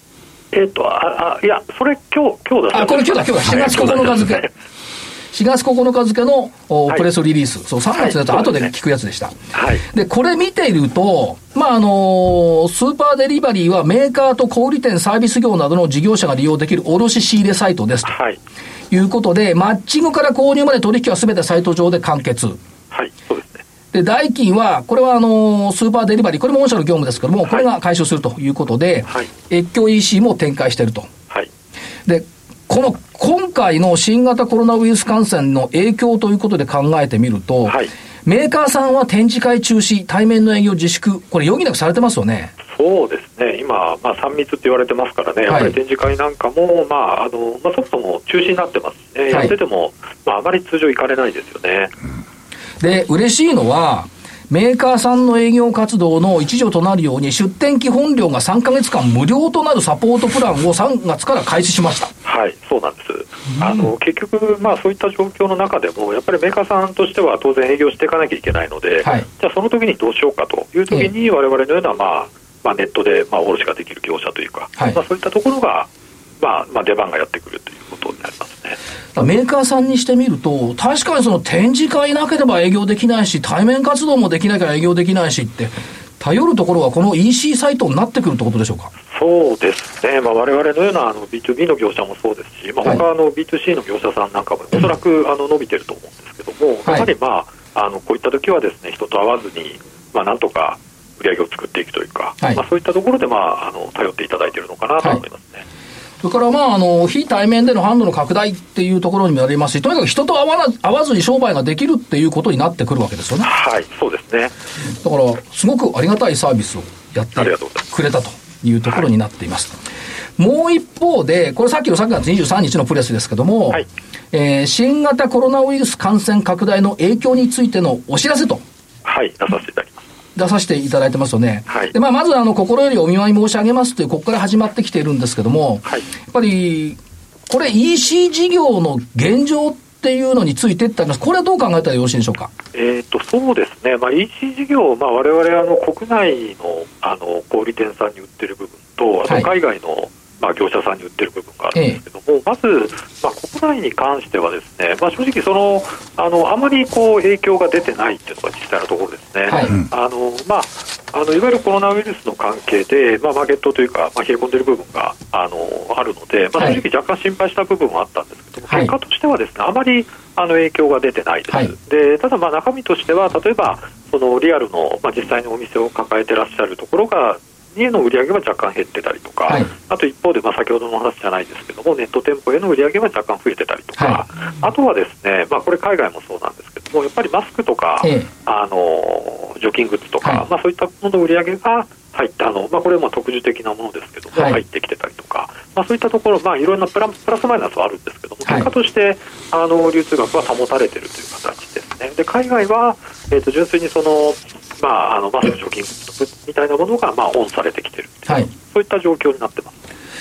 えーっと、あ、あ、いや、それ今日、今日だあ、これ今日だ、今日だ、4月9日付。4月9日付のおはいプレスリリース。そう、3月のやつはは後いそうでですね聞くやつでした。はい。で、これ見ていると、まあ、あのスーパーデリバリーはメーカーと小売店、サービス業などの事業者が利用できる卸仕入れサイトですとはい。いうことで、マッチングから購入まで取引は全てサイト上で完結。はい、そうですね。で、代金は、これはあのースーパーデリバリー、これも御社の業務ですけども、これが解消するということで、はい越境 EC も展開していると。はい。で、この、今回の新型コロナウイルス感染の影響ということで考えてみると、はいメーカーさんは展示会中止、対面の営業自粛、これ余儀なくされてますよね。そうですね。今、まあ、3密って言われてますからね、やっぱはいり展示会なんかも、まあ、あの、まあ、そもそも中止になってますしね。はやいってても、まあ、あまり通常行かれないですよね。で、嬉しいのは、メーカーさんの営業活動の一助となるように、出店基本料が3ヶ月間無料となるサポートプランを3月から開始しました。はい、そうなんです。あの結局、まあ、そういった状況の中でも、やっぱりメーカーさんとしては当然営業していかなきゃいけないので、はいじゃあその時にどうしようかという時に、我々のような、まあまあ、ネットで、まあ、卸ができる業者というか、はいまあ、そういったところが、まあまあ、出番がやってくるということになりますね。メーカーさんにしてみると、確かにその展示会なければ営業できないし、対面活動もできなきゃ営業できないしって、頼るところはこの EC サイトになってくるってことでしょうか。そうですね、まあ、我々のようなあの B2B の業者もそうですし、まあ、はい他の B2C の業者さんなんかも、おそらくあの伸びてると思うんですけども、はいやはり、まあ、あのこういった時はですね人と会わずに、まあ、なんとか売り上げを作っていくというか、はいまあ、そういったところで、まあ、あの頼っていただいているのかなと思いますね。それからまあ、あの、非対面での販路の拡大っていうところにもなりますし、とにかく人と会わな会わずに商売ができるっていうことになってくるわけですよね。はい、そうですね。だから、すごくありがたいサービスをやってありがとうございますくれたというところになっています。もう一方で、これさっきの3月23日のプレスですけども、はいえー新型コロナウイルス感染拡大の影響についてのお知らせとはい、出させていただきます。出させていただいてますよね。はいでまあ、まずあの心よりお見舞い申し上げますという、ここから始まってきているんですけども、はいやっぱり、これ EC 事業の現状っていうのについてってあります。これはどう考えたらよろしいでしょうか。えー、とそうですね、まあ、EC 事業、まあ、我々あの国内のあの小売店さんに売ってる部分と、あはとい海外の、まあ、業者さんに売ってる部分があるんですけども、まず、まあ、国内に関してはですね、まあ、正直そのあの、あまりこう影響が出てないっていうのが実際のところですね、はいうんあのまあ、あのいわゆるコロナウイルスの関係で、まあ、マーケットというか、まあ、冷え込んでる部分があのあるので、まあ、はい正直、若干心配した部分はあったんですけども、はい結果としてはですね、あまりあの影響が出てないです。はいでただ、まあ中身としては、例えばそのリアルの、まあ、実際のお店を抱えてらっしゃるところが、への売り上げは若干減ってたりとか、はいあと一方で、まあ、先ほどのお話じゃないですけども、ネット店舗への売り上げは若干増えてたりとか、はあとはですね、まあ、これ、海外もそうなんですけども、やっぱりマスクとか、ええあの除菌グッズとか、はいまあ、そういったものの売り上げが入ったあの、まあ、これも特殊的なものですけども、はい入ってきてたりとか、まあ、そういったところ、まあ、いろんなプラプラスマイナスはあるんですけども、はい結果としてあの流通額は保たれてるという形ですね。で海外は、えー、と純粋にそのまあ、あのマスク除菌グッズみたいなものが、まあ、オンされてきてるっていう、はいそういった状況になってます。